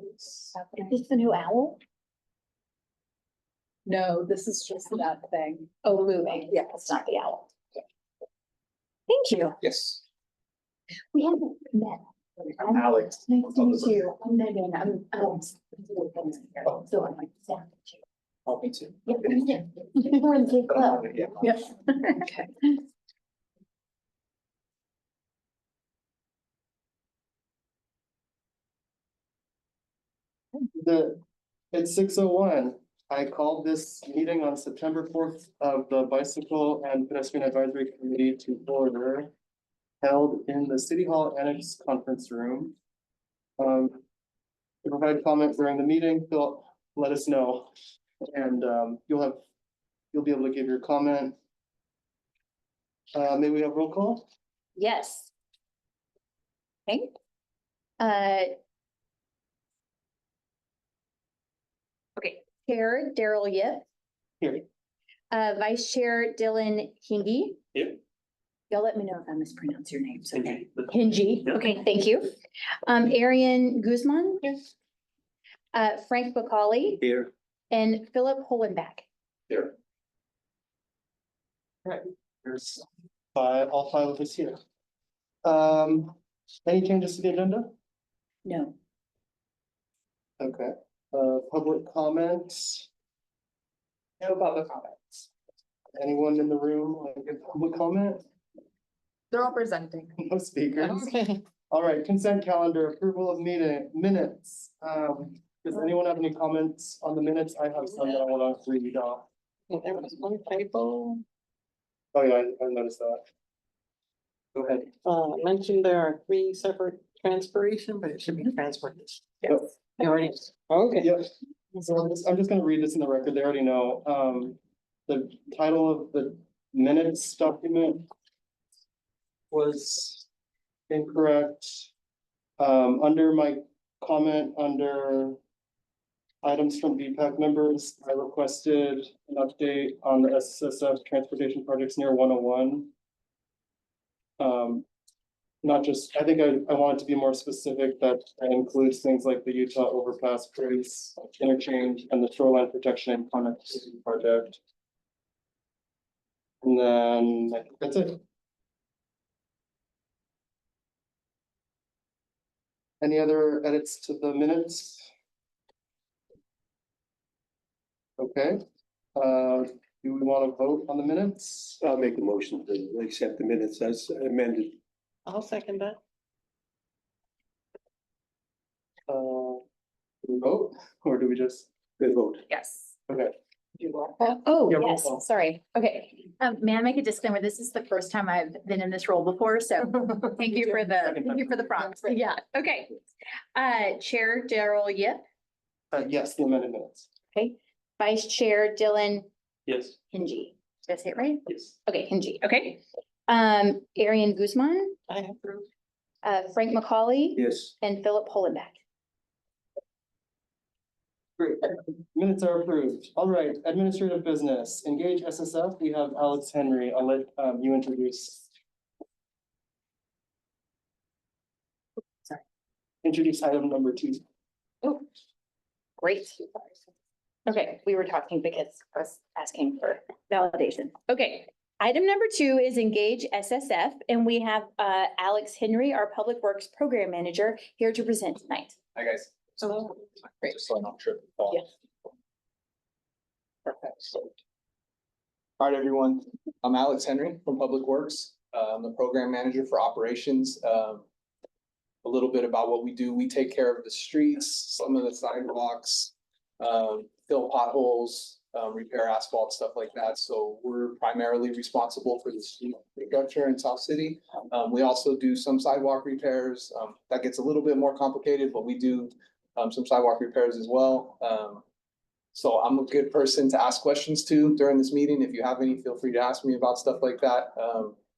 is this the new owl? no, this is just that thing. Oh, moving. Yeah, it's not the owl. Thank you. Yes. We haven't met. I'm Alex. Nice to meet you. I'm Megan. I'm, um. So I'm like, yeah. Oh, me too. Yeah, we did. We're in the same club. Yeah. Yep. Okay. The, at six oh one, I called this meeting on September fourth of the Bicycle and Pedestrian Advisory Committee to order. Held in the City Hall Annex Conference Room. Um, to provide comment during the meeting, Phil, let us know. And, um, you'll have, you'll be able to give your comment. Uh, may we have roll call? Yes. Okay. Uh. Okay, Chair Daryl Yip. Here. Uh, Vice Chair Dylan Hingy. Here. Y'all let me know if I mispronounce your names, okay? Thank Hingy, Yeah. okay, thank you. Um, Arian Guzman. Yes. Uh, Frank McCauley Here. and Philip Holenback. Here. Here's Five, all five of us here. Um, any changes to the agenda? No. Okay, uh, public comments? No public comments. Anyone in the room want to give public comment? They're all presenting. No speakers. All right, consent calendar approval of meeting minutes. Um, does anyone have any comments on the minutes? I have some that I want to read off. There was one typo, Oh, yeah, I I noticed that. Go ahead. uh, mentioned there are three separate transpiration, but it should be transportation. Yes. I already, okay. Yep, so I'm just, I'm just gonna read this in the record, they already know, um, the title of the minutes document. Was incorrect, um, under my comment, under. Items from VPAC members, I requested an update on the SSF transportation projects near one oh one. Um, not just, I think I, I want it to be more specific that that includes things like the Utah Overpass Bridge interchange and the shoreline protection and connectivity project. And then, I think that's it. Any other edits to the minutes? Okay, uh, do we want to vote on the minutes? I'll make a motion to accept the minutes as amended. I'll second that. Uh, do we vote, or do we just? Good vote. Yes. Okay. You want Uh, Oh, Yeah, roll yes, call. sorry. Okay. Um, may I make a disclaimer? This is the first time I've been in this role before, so that? thank you for the, Second thank you for the time. prompts. Yeah, okay. Uh, Chair Daryl Yip, Uh, yes, the amended minutes. okay. Vice Chair Dylan Yes. Hingy. Did I say it right? Yes. Okay, Hingy, okay. Um, Arian Guzman, I approve. uh, Frank McCauley Yes, and Philip Holenback. Great. Minutes are approved. All right, administrative business, engage SSF. We have Alex Henry. I'll let um you introduce. Sorry. Introduce item number two. Great. Okay, we were talking because I was asking for validation. Okay, item number two is engage SSF, and we have uh Alex Henry, our Public Works Program Manager, here to present tonight. Hi, guys. Hello. Just so I'm not tripping. Paul. Yeah. Perfect. So- All right, everyone. I'm Alex Henry from Public Works. Uh, I'm the program manager for operations. Um, A little bit about what we do. We take care of the streets, some of the sidewalks, um, fill potholes, um, repair asphalt, stuff like that. So we're primarily responsible for the street infrastructure in South City. Um, we also do some sidewalk repairs. Um, that gets a little bit more complicated, but we do um, some sidewalk repairs as well. Um, so I'm a good person to ask questions to during this meeting. If you have any, feel free to ask me about stuff like that. Um,